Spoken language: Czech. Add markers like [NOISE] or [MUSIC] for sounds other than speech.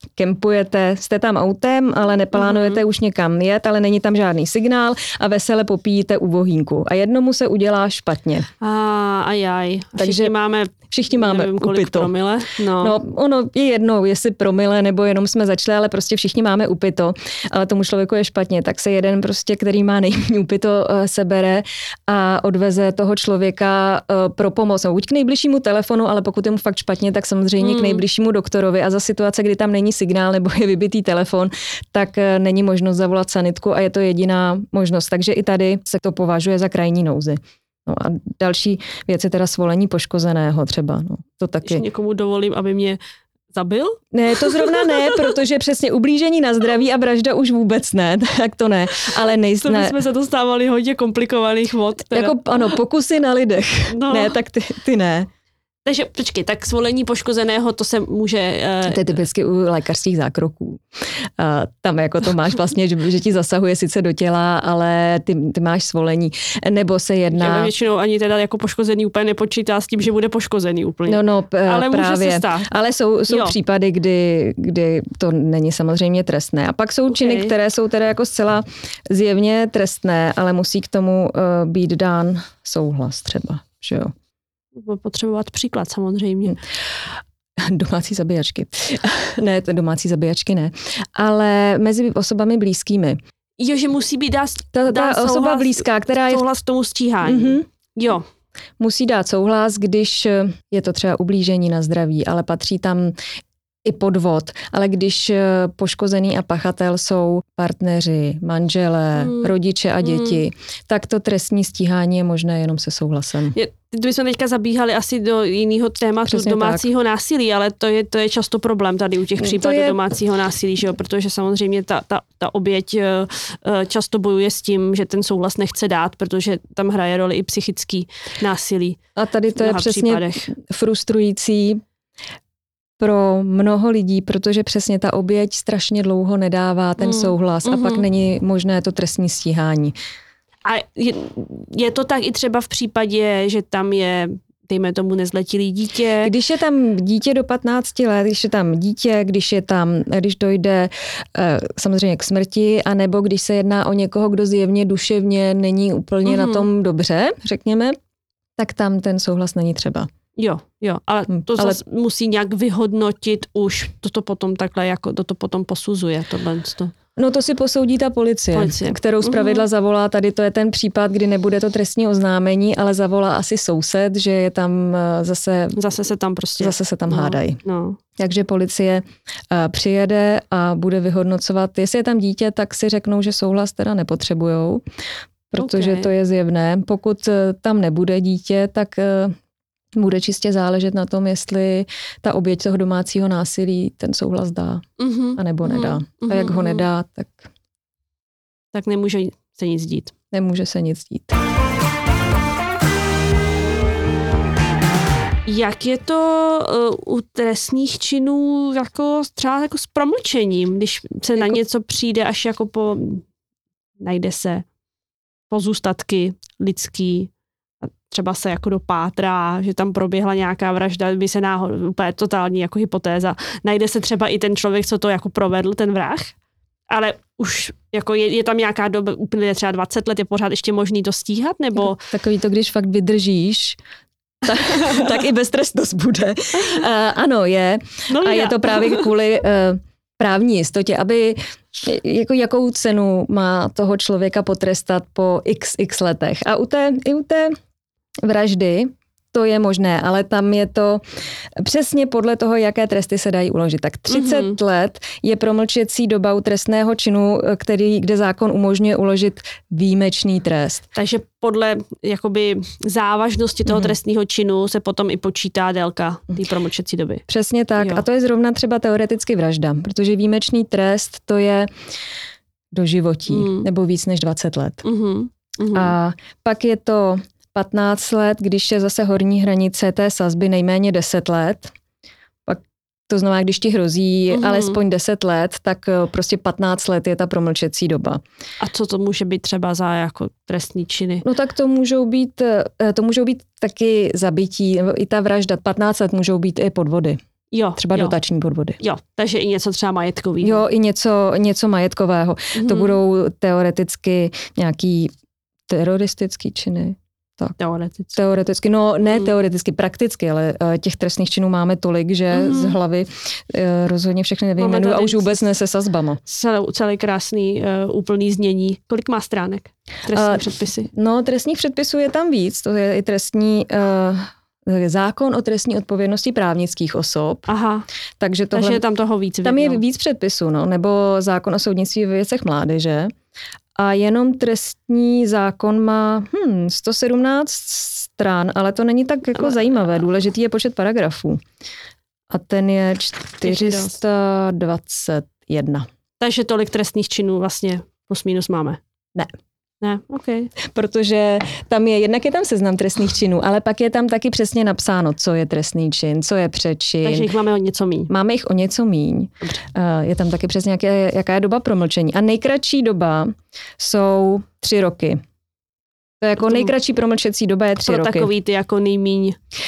kempujete, jste tam autem, ale neplánujete mm-hmm. už někam jet, ale není tam žádný signál a vesele popíjíte u vohínku. A jednomu se udělá špatně. A, ajaj. Takže máme Všichni máme nevím, kolik upito. promile. No. no, ono je jednou, jestli promile nebo jenom jsme začali, ale prostě všichni máme upito, ale tomu člověku je špatně, tak se jeden prostě, který má nejméně upito, eh, sebere a odveze toho člověka eh, pro pomoc. No, buď k nejbližšímu telefonu, ale pokud je mu fakt špatně, tak samozřejmě hmm. k nejbližšímu doktorovi a za situace, kdy tam není signál nebo je vybitý telefon, tak eh, není možnost zavolat sanitku a je to jediná možnost. Takže i tady se to považuje za krajní nouzy. No a další věc je teda svolení poškozeného třeba. No, to taky. Když někomu dovolím, aby mě zabil? Ne, to zrovna ne, [LAUGHS] protože přesně ublížení na zdraví a vražda už vůbec ne, [LAUGHS] tak to ne. Ale nejsme. To jsme se dostávali hodně komplikovaných vod. Teda. Jako ano, pokusy na lidech. No. Ne, tak ty, ty ne. Takže počkej, tak svolení poškozeného, to se může... Uh... To je typicky u lékařských zákroků. Uh, tam jako to máš vlastně, že, že ti zasahuje sice do těla, ale ty, ty máš svolení. Nebo se jedná... Já většinou ani teda jako poškozený úplně nepočítá s tím, že bude poškozený úplně. No, no, p- ale právě. Může se stát. Ale jsou, jsou případy, kdy, kdy to není samozřejmě trestné. A pak jsou okay. činy, které jsou teda jako zcela zjevně trestné, ale musí k tomu uh, být dán souhlas třeba. Že jo? Potřebovat příklad samozřejmě. [LAUGHS] Domácí zabíjačky. [LAUGHS] ne, to domácí zabíjačky ne. Ale mezi osobami blízkými. Jo, že musí být dá, ta, ta souhlas, osoba blízká, která je... Souhlas tomu stíhání. Mm-hmm. Jo. Musí dát souhlas, když je to třeba ublížení na zdraví, ale patří tam i podvod, ale když eh, poškozený a pachatel jsou partneři, manželé, hmm. rodiče a děti, hmm. tak to trestní stíhání je možné jenom se souhlasem. Je, my jsme teďka zabíhali asi do jiného tématu Přesně domácího tak. násilí, ale to je, to je často problém tady u těch případů je... domácího násilí, že jo? protože samozřejmě ta, ta, ta oběť eh, eh, často bojuje s tím, že ten souhlas nechce dát, protože tam hraje roli i psychický násilí. A tady to je přesně případech. frustrující, pro mnoho lidí, protože přesně ta oběť strašně dlouho nedává ten mm. souhlas mm-hmm. a pak mhm. není možné to trestní stíhání. A je, je to tak i třeba v případě, že tam je dejme tomu nezletilý dítě. Když je tam dítě do 15 let, když je tam dítě, když je tam, když dojde eh, samozřejmě k smrti, anebo když se jedná o někoho, kdo zjevně duševně není úplně mm-hmm. na mhm. tom dobře, řekněme, tak tam ten souhlas není třeba. Jo, jo, ale hm, to ale... musí nějak vyhodnotit už, toto potom takhle, jako toto potom posuzuje, tohle. To. No to si posoudí ta policie, policie. kterou zpravidla uhum. zavolá, tady to je ten případ, kdy nebude to trestní oznámení, ale zavolá asi soused, že je tam eh, zase... Zase se tam prostě... Zase se tam no, hádají. No. Takže policie uh, přijede a bude vyhodnocovat, jestli je tam dítě, tak si řeknou, že souhlas teda nepotřebujou, protože okay. to je zjevné. Pokud uh, tam nebude dítě, tak bude čistě záležet na tom, jestli ta oběť toho domácího násilí ten souhlas dá, uh-huh, a nebo uh-huh, nedá. A jak ho nedá, tak... Tak nemůže se nic dít. Nemůže se nic dít. Jak je to uh, u trestných činů jako třeba jako s promlčením, když se jako... na něco přijde až jako po najde se pozůstatky lidský, třeba se jako dopátrá, že tam proběhla nějaká vražda, by se náhodou, úplně totální jako hypotéza. Najde se třeba i ten člověk, co to jako provedl, ten vrah, ale už jako je, je tam nějaká doba, úplně třeba 20 let, je pořád ještě možný to stíhat, nebo... Jako takový to, když fakt vydržíš, tak, [LAUGHS] tak i beztrestnost bude. Uh, ano, je. No, a je to právě kvůli uh, právní jistotě, aby jako jakou cenu má toho člověka potrestat po x, x letech. A u té, i u té vraždy to je možné, ale tam je to přesně podle toho, jaké tresty se dají uložit. Tak 30 mm-hmm. let je promlčecí doba u trestného činu, který, kde zákon umožňuje uložit výjimečný trest. Takže podle jakoby závažnosti toho mm-hmm. trestného činu se potom i počítá délka té promlčecí doby. Přesně tak. Jo. A to je zrovna třeba teoreticky vražda, protože výjimečný trest to je do životí mm. nebo víc než 20 let. Mm-hmm. A pak je to 15 let, když je zase horní hranice té sazby nejméně 10 let, pak to znamená, když ti hrozí mm-hmm. alespoň 10 let, tak eh, prostě 15 let je ta promlčecí doba. A co to může být třeba za jako trestní činy? No tak to můžou být, eh, to můžou být taky zabití, nebo i ta vražda. 15 let můžou být i podvody. Jo, třeba jo. dotační podvody. Jo, takže i něco třeba majetkového. Jo, i něco, něco majetkového. Mm-hmm. To mhm. budou teoreticky nějaký teroristický činy. Tak. Teoreticky. Teoreticky, no ne hmm. teoreticky, prakticky, ale uh, těch trestných činů máme tolik, že hmm. z hlavy uh, rozhodně všechny nevyjmenuju a už vůbec ne se sazbama. Celý, celý krásný uh, úplný znění. Kolik má stránek trestní uh, předpisy? No trestních předpisů je tam víc, to je i trestní... Uh, zákon o trestní odpovědnosti právnických osob. Aha. Takže, tohle, Takže je tam toho víc. Tam je víc předpisů, no, nebo zákon o soudnictví ve věcech mládeže a jenom trestní zákon má hm, 117 stran, ale to není tak jako zajímavé. Důležitý je počet paragrafů. A ten je 421. Takže tolik trestných činů vlastně plus minus máme. Ne. Ne, OK. Protože tam je, jednak je tam seznam trestných činů, ale pak je tam taky přesně napsáno, co je trestný čin, co je přečin. Takže jich máme o něco míň. Máme jich o něco míň. Dobře. Eh, je tam taky přesně, jaké, jaká je doba promlčení. A nejkratší doba jsou tři roky. To je jako nejkratší promlčecí doba je tři pro roky. Pro takový ty jako nejmíň